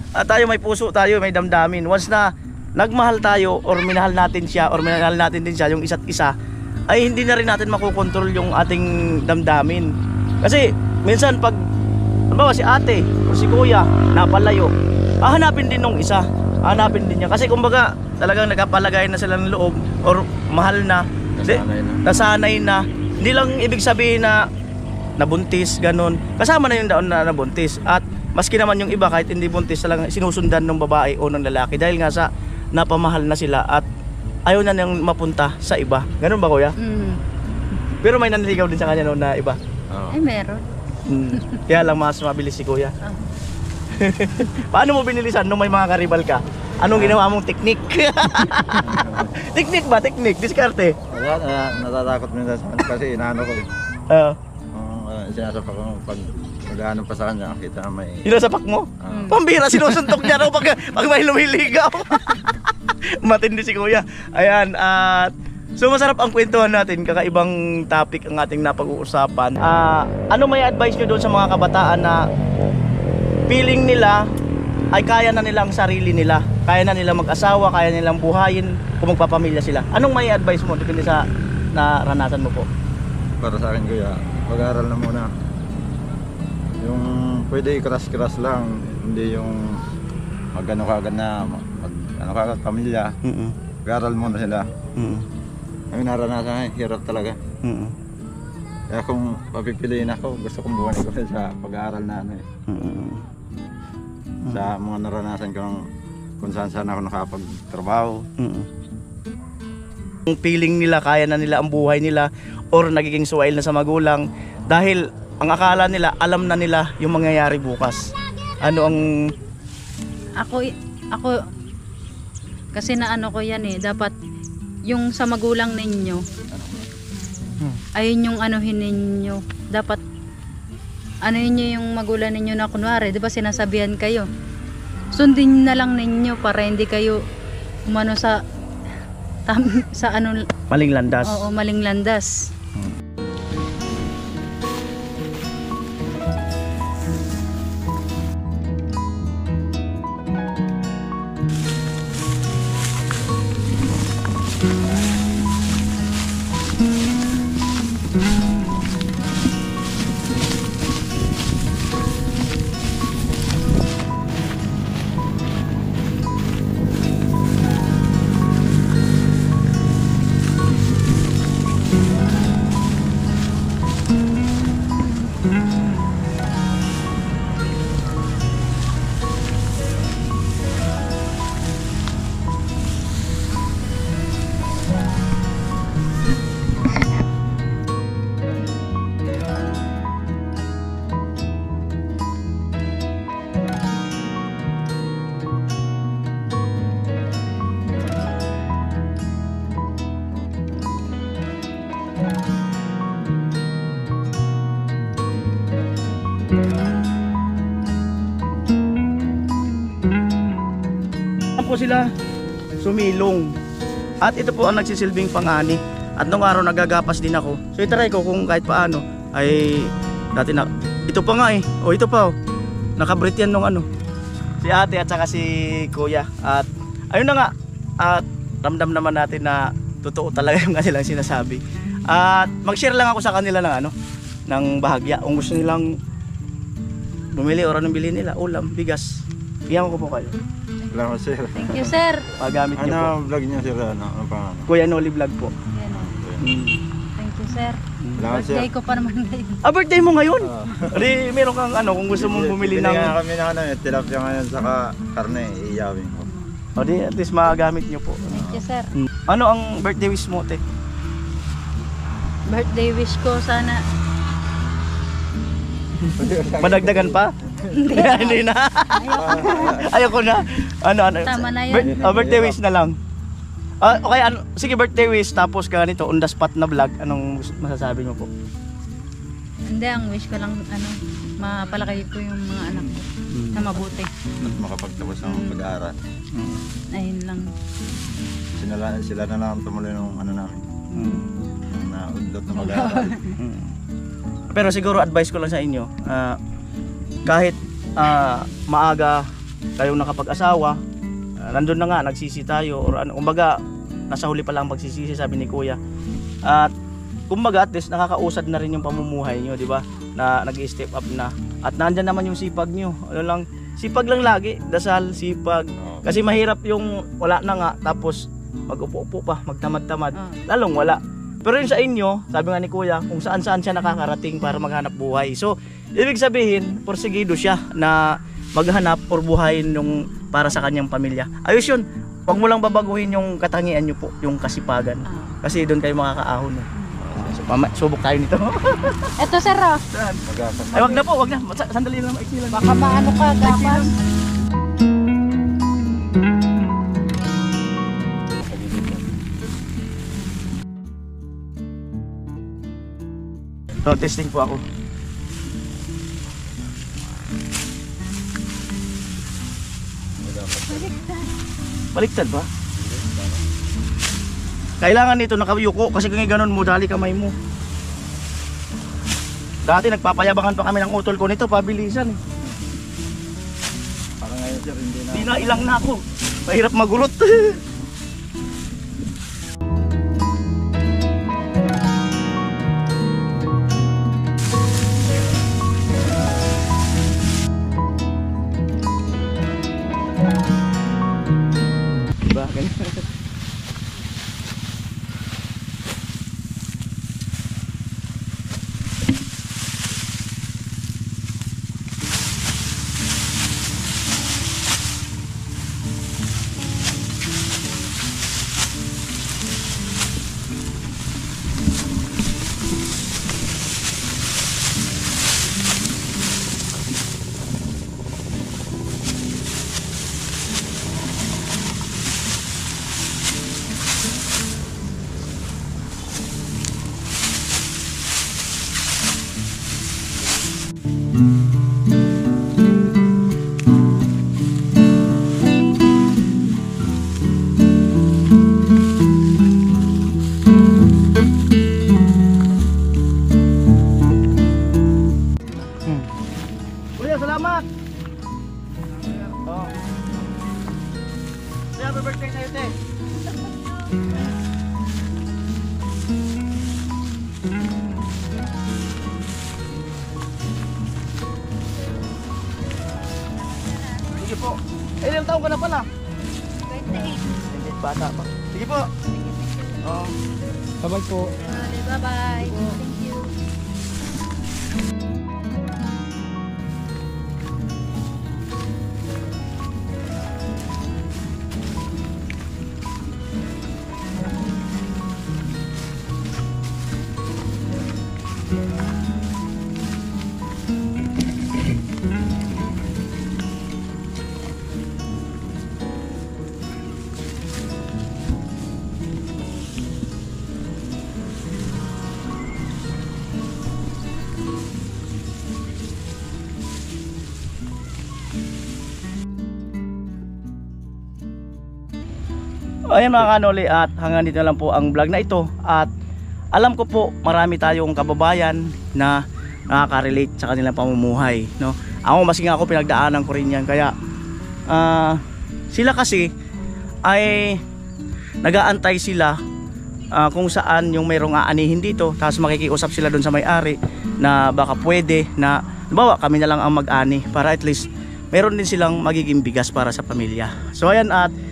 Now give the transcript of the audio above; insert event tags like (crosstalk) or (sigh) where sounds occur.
ah, tayo may puso, tayo may damdamin. Once na nagmahal tayo or minahal natin siya or minahal natin din siya yung isa't isa, ay hindi na rin natin makokontrol yung ating damdamin. Kasi minsan pag Halimbawa si ate o si kuya napalayo, hahanapin din nung isa. Hahanapin din niya. Kasi kumbaga talagang nagkapalagay na sila ng loob or mahal na. Nasanay na. nasanay na. Hindi lang ibig sabihin na nabuntis, ganun. Kasama na yung daon na nabuntis. At maski naman yung iba kahit hindi buntis talagang sinusundan ng babae o ng lalaki dahil nga sa napamahal na sila at ayaw na niyang mapunta sa iba. Ganun ba kuya? Mm. Pero may nanligaw din sa kanya noon na iba. Oo. Ay, meron. Mm. Kaya lang mas mabilis si kuya. Ah. (laughs) Paano mo binilisan nung may mga karibal ka? Anong ginawa mong teknik? (laughs) teknik ba? Teknik? Diskarte? Wala, na, natatakot minsan sa kanya kasi inaano ko eh. Uh, Kung uh, sinasapa ko pag mag-ano pa sa kanya, kita may... Hinasapak mo? Ah. Pambira, sinusuntok niya raw pag, pag may lumiligaw. (laughs) Matindi si kuya. Ayan, at so masarap ang kwentuhan natin, kakaibang topic ang ating napag-uusapan. Ah, ano may advice nyo doon sa mga kabataan na feeling nila ay kaya na nilang sarili nila. Kaya na nilang mag-asawa, kaya nilang buhayin kung magpapamilya sila. Anong may advice mo depende sa naranasan mo po? Para sa akin kuya, mag-aaral na muna. Yung pwede i-crush-crush lang, hindi yung mag ano ka agad na mag, ano ka agad pamilya. Mm. Mag-aral muna sila. Mm. Ang naranasan hirap talaga. Mm. Kaya kung papipiliin ako, gusto kong buwan ko (laughs) sa pag-aaral na ano eh. Mm. Sa mga naranasan ko ng kung saan saan ako nakapagtrabaho. Mm. Ang feeling nila, kaya na nila ang buhay nila or nagiging suwail na sa magulang dahil ang akala nila, alam na nila yung mangyayari bukas. Ano ang Ako, ako, kasi na ano ko yan eh, dapat yung sa magulang ninyo, ayun yung anuhin ninyo. Dapat, ano yun yung magulang ninyo na kunwari, di ba sinasabihan kayo, sundin na lang ninyo para hindi kayo umano sa tam, sa ano maling landas? oo maling landas po sila sumilong. At ito po ang nagsisilbing pangani. At nung araw nagagapas din ako. So itaray ko kung kahit paano ay dati na ito pa nga eh. O ito pa oh. Nakabrit yan nung ano. Si ate at saka si kuya. At ayun na nga. At ramdam naman natin na totoo talaga (laughs) yung kanilang sinasabi. At mag-share lang ako sa kanila ng ano ng bahagya. Kung gusto nilang bumili o anong bilhin nila, ulam, bigas. Bigyan ko po kayo. Salamat sir. thank you sir Pagamit niyo po. Ano vlog niyo sir? Ano, ano pa? Kuya Noli Vlog po. Yan, oh. Mm. thank you sir Salamat sir. birthday ko pa naman ngayon Ah, birthday mo ngayon? Ah. Di, meron kang ano, kung gusto mong bumili ng... nga kami ng ano, eh, tilapia ngayon saka karne, iyawin ko. O di, at least magagamit nyo po. thank you sir Mm. Ano ang birthday wish mo, te? birthday wish ko sana Madagdagan pa? Hindi. Hindi na. Ayoko na. Ano, ano? Tama na yun. Bir- oh, birthday wish na lang. Ah, okay, ano, sige birthday wish tapos ganito on the spot na vlog. Anong masasabi mo po? Hindi, ang wish ko lang, ano, mapalaki ko yung mga anak ko na mabuti. At makapagtapos ng pag-aaral. Mm. Ayun lang. Sila, sila na lang tumuloy ng ano namin. Mm. Na undot na mag-aaral. (laughs) Mm. Pero siguro advice ko lang sa inyo, ah, kahit ah, maaga kayong nakapag-asawa, ah, nandun na nga, nagsisi tayo, or ano, kumbaga, nasa huli pa lang ang pagsisisi, sabi ni Kuya. At, kumbaga, at least nakakausad na rin yung pamumuhay nyo, di ba? Na nag-step up na. At nandyan naman yung sipag nyo. Ano lang, sipag lang lagi, dasal, sipag. Kasi mahirap yung wala na nga, tapos mag-upo-upo pa, magtamad-tamad Oh. lalong wala. Pero yun sa inyo, sabi nga ni Kuya, kung saan-saan siya nakakarating para maghanap buhay. So, ibig sabihin, porsigido siya na maghanap or buhayin yung para sa kanyang pamilya. Ayos yun. Huwag mo lang babaguhin yung katangian nyo po, yung kasipagan. Ah. Kasi doon kayo makakaahon. Eh. So, pama- subok tayo nito. Eto sir, oh. Ay, wag na po, wag na. Sa- Sandali lang, maiksi lang. baka maano ka, gapas. So, testing po ako. Baliktad ba? Kailangan nito nakayuko kasi kung ganun mo, dali kamay mo. Dati nagpapayabangan pa kami ng utol ko nito, pabilisan. eh. Parang ngayon sir, hindi na. Di na ilang na ako. Mahirap magulot. (laughs) 当 Ayan mga kanoli at hanggang dito lang po ang vlog na ito at alam ko po marami tayong kababayan na nakaka-relate sa kanilang pamumuhay no. Ako masing ako pinagdaanan ko rin yan kaya ah, sila kasi ay nagaantay sila ah, kung saan yung mayroong aanihin dito tapos makikiusap sila doon sa may-ari na baka pwede na bawa kami na lang ang mag-ani para at least meron din silang magiging bigas para sa pamilya. So ayan at